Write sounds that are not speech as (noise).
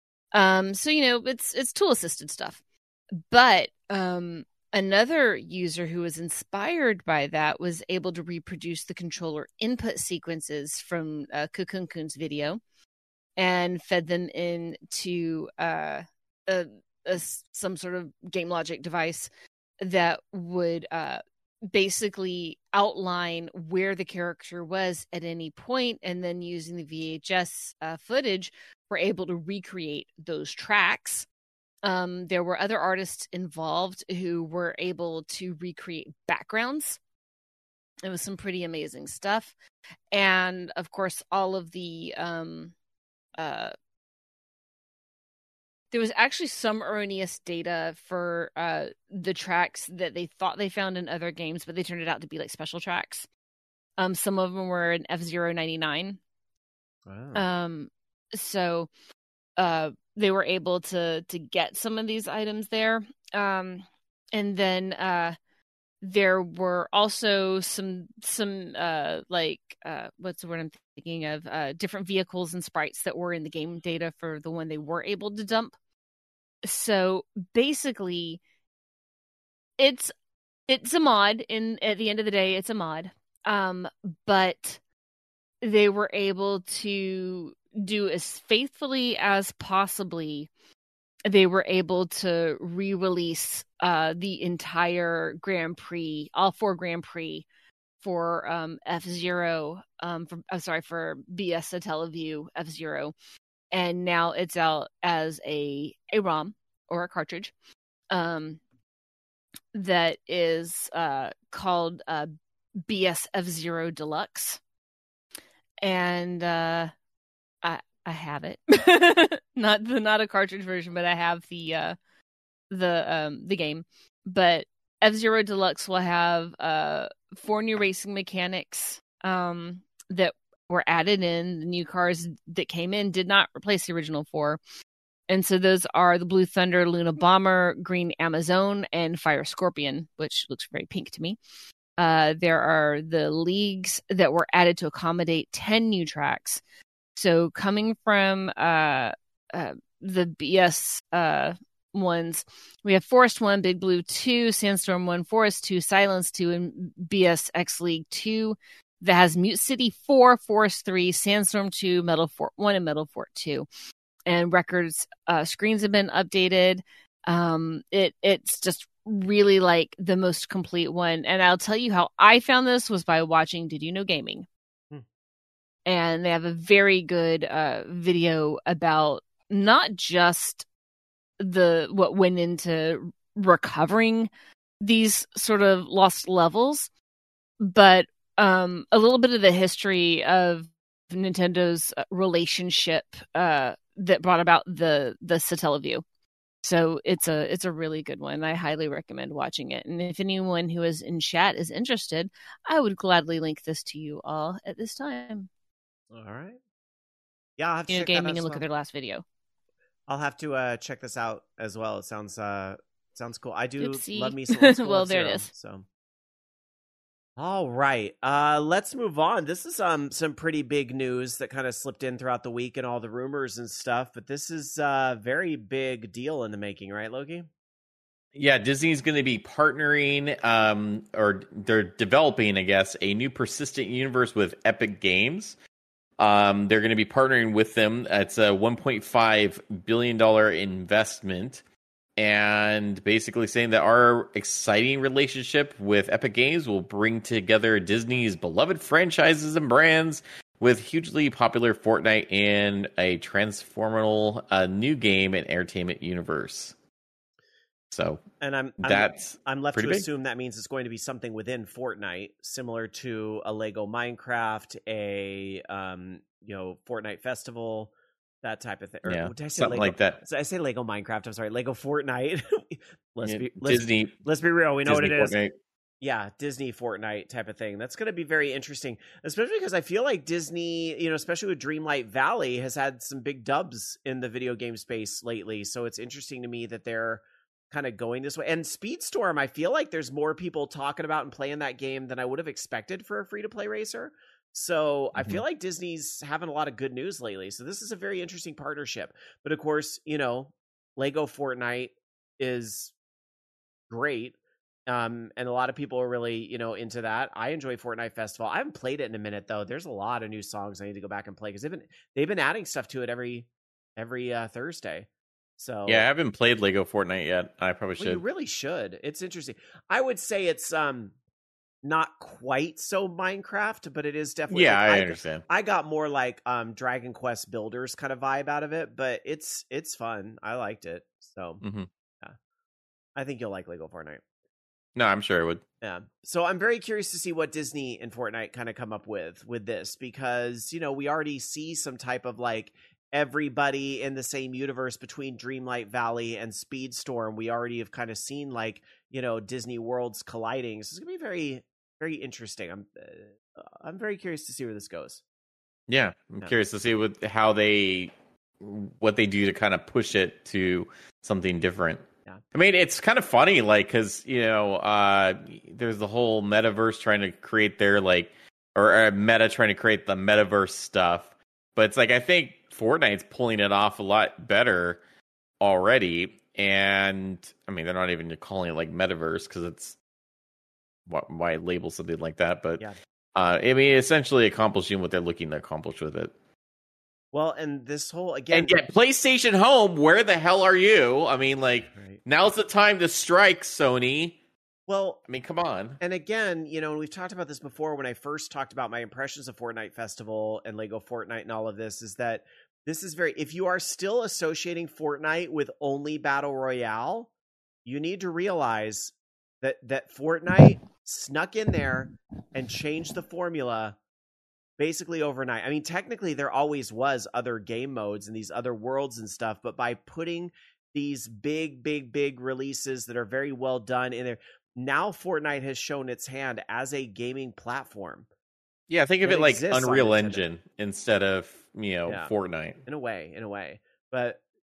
Um, so you know it's it's tool assisted stuff. But um, another user who was inspired by that was able to reproduce the controller input sequences from uh, Cocoon Kun's video and fed them into uh, a, a, some sort of game logic device that would uh, basically outline where the character was at any point and then using the vhs uh, footage we're able to recreate those tracks. Um, there were other artists involved who were able to recreate backgrounds. It was some pretty amazing stuff. And of course all of the um, uh, there was actually some erroneous data for uh, the tracks that they thought they found in other games, but they turned it out to be like special tracks. Um, some of them were in F Zero ninety nine. Um, so uh, they were able to to get some of these items there. Um, and then uh, there were also some some uh like uh what's the word I'm thinking of uh different vehicles and sprites that were in the game data for the one they were able to dump so basically it's it's a mod in at the end of the day it's a mod. Um but they were able to do as faithfully as possibly they were able to re-release uh the entire grand prix all four grand prix for um f-zero um for i'm sorry for bs satellaview f-zero and now it's out as a a ROM or a cartridge um, that is uh, called uh, BS F Zero Deluxe, and uh, I I have it (laughs) not the not a cartridge version, but I have the uh, the um, the game. But F Zero Deluxe will have uh, four new racing mechanics um, that were added in. The new cars that came in did not replace the original four. And so those are the Blue Thunder, Luna Bomber, Green Amazon, and Fire Scorpion, which looks very pink to me. Uh, there are the leagues that were added to accommodate 10 new tracks. So coming from uh, uh, the BS uh, ones, we have Forest 1, Big Blue 2, Sandstorm 1, Forest 2, Silence 2, and BS X League 2 that has Mute City 4, Forest 3, Sandstorm 2, Metal Fort 1, and Metal Fort 2. And records uh, screens have been updated. Um, it it's just really like the most complete one. And I'll tell you how I found this was by watching Did You Know Gaming? Hmm. And they have a very good uh, video about not just the what went into recovering these sort of lost levels, but um, a little bit of the history of Nintendo's uh, relationship uh, that brought about the the Satellaview. So it's a it's a really good one. I highly recommend watching it. And if anyone who is in chat is interested, I would gladly link this to you all at this time. All right. Yeah, I'll have to you know, gaming and look well. at their last video. I'll have to uh, check this out as well. It sounds uh, sounds cool. I do Oopsie. love me some. (laughs) well, there it is. So all right. Uh let's move on. This is um some pretty big news that kind of slipped in throughout the week and all the rumors and stuff, but this is a uh, very big deal in the making, right, Loki? Yeah, Disney's going to be partnering, um, or they're developing, I guess, a new persistent universe with Epic Games. Um, they're going to be partnering with them. It's a 1.5 billion dollar investment, and basically saying that our exciting relationship with Epic Games will bring together Disney's beloved franchises and brands with hugely popular Fortnite and a transformational uh, new game and entertainment universe. So and I'm, I'm that's I'm left to big. assume that means it's going to be something within Fortnite, similar to a Lego Minecraft, a um, you know, Fortnite Festival, that type of thing. Or, yeah, did I say something Lego? like that. So I say Lego Minecraft. I'm sorry, Lego Fortnite. (laughs) let's Yeah, be let's, Disney, let's be real. We know Disney what it is. Fortnite. Yeah, Disney Fortnite type of thing. That's going to be very interesting, especially because I feel like Disney, you know, especially with Dreamlight Valley, has had some big dubs in the video game space lately. So it's interesting to me that they're kind of going this way. And Speedstorm, I feel like there's more people talking about and playing that game than I would have expected for a free to play racer. So I feel like Disney's having a lot of good news lately. So this is a very interesting partnership. But of course, you know, Lego Fortnite is great. Um, and a lot of people are really, you know, into that. I enjoy Fortnite Festival. I haven't played it in a minute though. There's a lot of new songs I need to go back and play because they've been they've been adding stuff to it every every uh, Thursday. So Yeah, I haven't played Lego Fortnite yet. I probably well, you really should. It's interesting. I would say it's um not quite so Minecraft, but it is definitely. yeah, like, I understand. I got more like um Dragon Quest Builders kind of vibe out of it, but it's it's fun. I liked it. So Mhm. yeah, I think you'll like Lego Fortnite. No, I'm sure it would. Yeah. So I'm very curious to see what Disney and Fortnite kind of come up with with this because, you know, we already see some type of like everybody in the same universe between Dreamlight Valley and Speedstorm. We already have kind of seen like, you know, Disney worlds colliding. So it's going to be very very interesting. I'm uh, I'm very curious to see where this goes. Yeah, I'm Yeah. curious to see what how they what they do to kind of push it to something different. Yeah. I mean, it's kind of funny, like because you know, uh, there's the whole metaverse trying to create their like, or uh, Meta trying to create the metaverse stuff. But it's like I think Fortnite's pulling it off a lot better already, and I mean they're not even calling it like metaverse because it's why, why label something like that. But Yeah. uh, I mean, essentially accomplishing what they're looking to accomplish with it. Well, and this whole again And yet, PlayStation Home, where the hell are you? I mean, like, Right. now's the time to strike, Sony. Well, I mean, come on. And again, you know, we've talked about this before when I first talked about my impressions of Fortnite Festival and Lego Fortnite and all of this is that this is very if you are still associating Fortnite with only Battle Royale, you need to realize that that Fortnite snuck in there and changed the formula basically overnight. I mean, technically there always was other game modes and these other worlds and stuff, but by putting these big big big releases that are very well done in there now Fortnite has shown its hand as a gaming platform Yeah, think of That it like Unreal Engine instead of, you know, Yeah. Fortnite. in a way, in a way. But